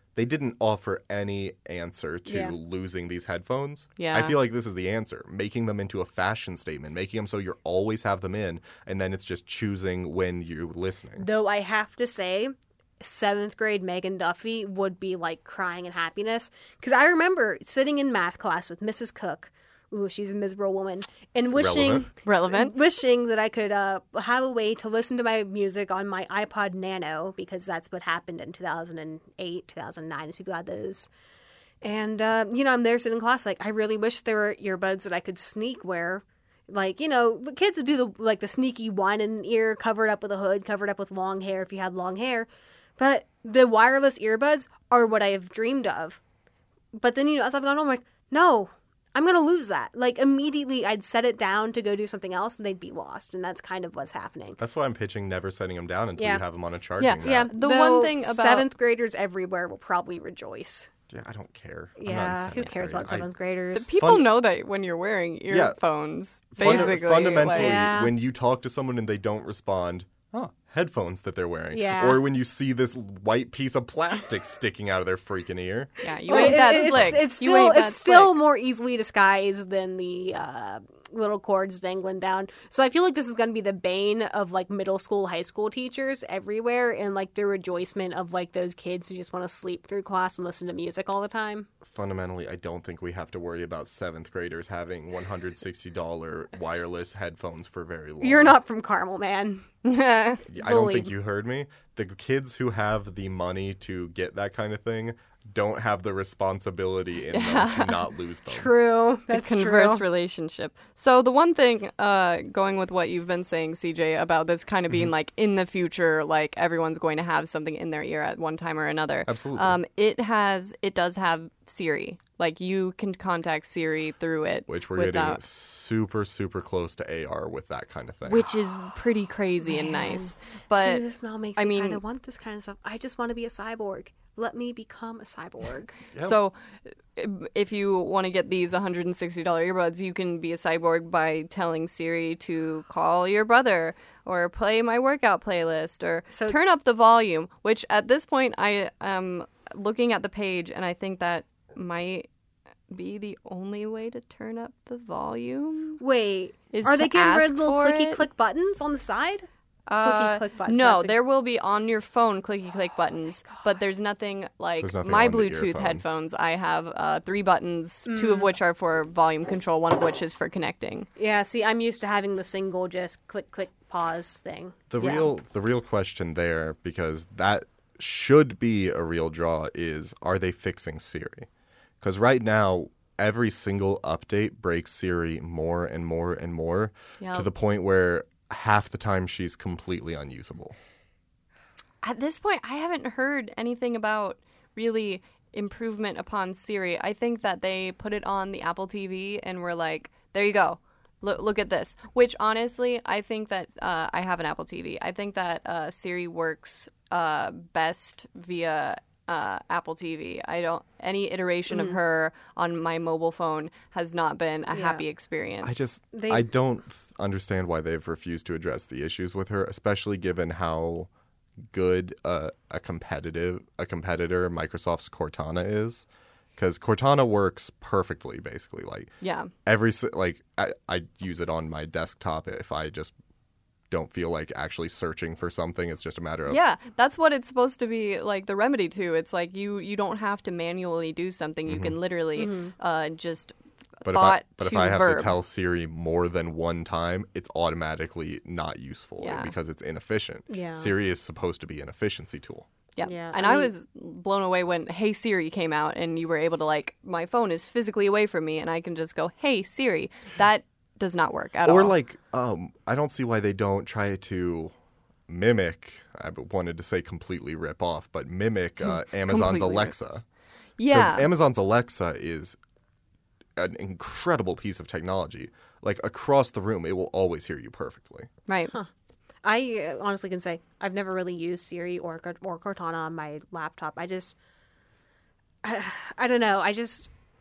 they didn't offer any answer to Yeah. losing these headphones. I Yeah. feel like this is the answer, making them into a fashion statement, making them so you always have them in and then it's just choosing when you're listening. Though I have to say, seventh grade Megan Duffy would be like crying in happiness. Because I remember sitting in math class with Mrs. Cook. Ooh, she's a miserable woman. And wishing. Relevant. relevant. wishing that I could uh, have a way to listen to my music on my iPod Nano because that's what happened in 2008, 2009 is people had those. And uh, you know, I'm there sitting in class like I really wish there were earbuds that I could sneak wear. Like you know, the kids would do the like the sneaky one in the ear covered up with a hood, covered up with long hair if you had long hair. But the wireless earbuds are what I have dreamed of. But then you know, as I've gone on, I'm like, no, I'm going to lose that. Like immediately I'd set it down to go do something else and they'd be lost. And that's kind of what's happening. That's why I'm pitching never setting them down until Yeah. you have them on a charging Yeah. mount. Yeah. The though one thing about- seventh graders everywhere will probably rejoice. Yeah, I don't care. I'm not in Yeah. Who seventh cares grade. about I- seventh graders? People Fun- know that when you're wearing Yeah. earphones, Funda- basically. fundamentally, like- Yeah. when you talk to someone and they don't respond, oh, headphones that they're wearing. Yeah. Or when you see this white piece of plastic sticking out of their freaking ear. yeah, you Well, ain't it- that it's, slick. It's you still, ain't that it's still slick. more easily disguised than the uh, little cords dangling down. So I feel like this is going to be the bane of like middle school, high school teachers everywhere, and like the rejoicement of like those kids who just want to sleep through class and listen to music all the time. Fundamentally, I don't think we have to worry about seventh graders having $160 wireless headphones for very long. You're not from Carmel, man. I don't bullied. think you heard me. The kids who have the money to get that kind of thing don't have the responsibility in them to not lose them. True. That's converse true. relationship. So the one thing, uh, going with what you've been saying, CJ, about this kind of Mm-hmm. being like in the future, like everyone's going to have something in their ear at one time or another. Absolutely. Um, it has, it does have Siri. Like you can contact Siri through it, Which we're getting without, super, super close to AR with that kind of thing. which is pretty crazy and nice. But See, this smell makes I me mean- kind of want this kind of stuff. I just want to be a cyborg. Let me become a cyborg. Yeah. So, i- if you want to get these $160 earbuds, you can be a cyborg by telling Siri to call your brother or play my workout playlist or So it's- turn up the volume, which at this point I am looking at the page and I think that might be the only way to turn up the volume. Wait, Is are to they getting rid ask of little for clicky it? click buttons on the side? Uh, click button. no, That's a- Oh, there will be on your phone clicky click buttons, but there's nothing like There's nothing my on the Bluetooth earphones. headphones. I have uh, three buttons, two Mm. of which are for volume control, one of which is for connecting. Yeah, see, I'm used to having the single just click, click, pause thing. the Yeah. real the real question there because that should be a real draw is are they fixing Siri? Cuz right now every single update breaks Siri more and more and more Yeah. to the point where half the time she's completely unusable. At this point, I haven't heard anything about really improvement upon Siri. I think that they put it on the Apple TV and were like, there you go. Look, look at this. Which honestly, I think that uh, I have an Apple TV. I think that uh, Siri works uh, best via uh, Apple TV. I don't any iteration of her on my mobile phone has not been a happy experience. I just They- I don't f- understand why they've refused to address the issues with her, especially given how good uh, a competitive a competitor Microsoft's Cortana is. Because Cortana works perfectly, basically. Like yeah. every si- like I, I use it on my desktop if I just don't feel like actually searching for something. It's just a matter of Yeah, that's what it's supposed to be like the remedy to. It's like you you don't have to manually do something. You Mm-hmm. can literally Mm-hmm. uh, just But if I thought but if to I have verb. to tell Siri more than one time, it's automatically not useful Yeah. because it's inefficient. Yeah. Siri is supposed to be an efficiency tool. Yeah. Yeah, and I, I mean- was blown away when Hey Siri came out and you were able to like my phone is physically away from me and I can just go Hey Siri. That does not work at or all. like um i don't see why they don't try to mimic i wanted to say completely rip off but mimic uh, amazon's completely rip. alexa 'Cause yeah. amazon's alexa is an incredible piece of technology like across the room it will always hear you perfectly right. I uh, honestly can say I've never really used Siri or Cort- or Cortana on my laptop. I just, I, I don't know. I just,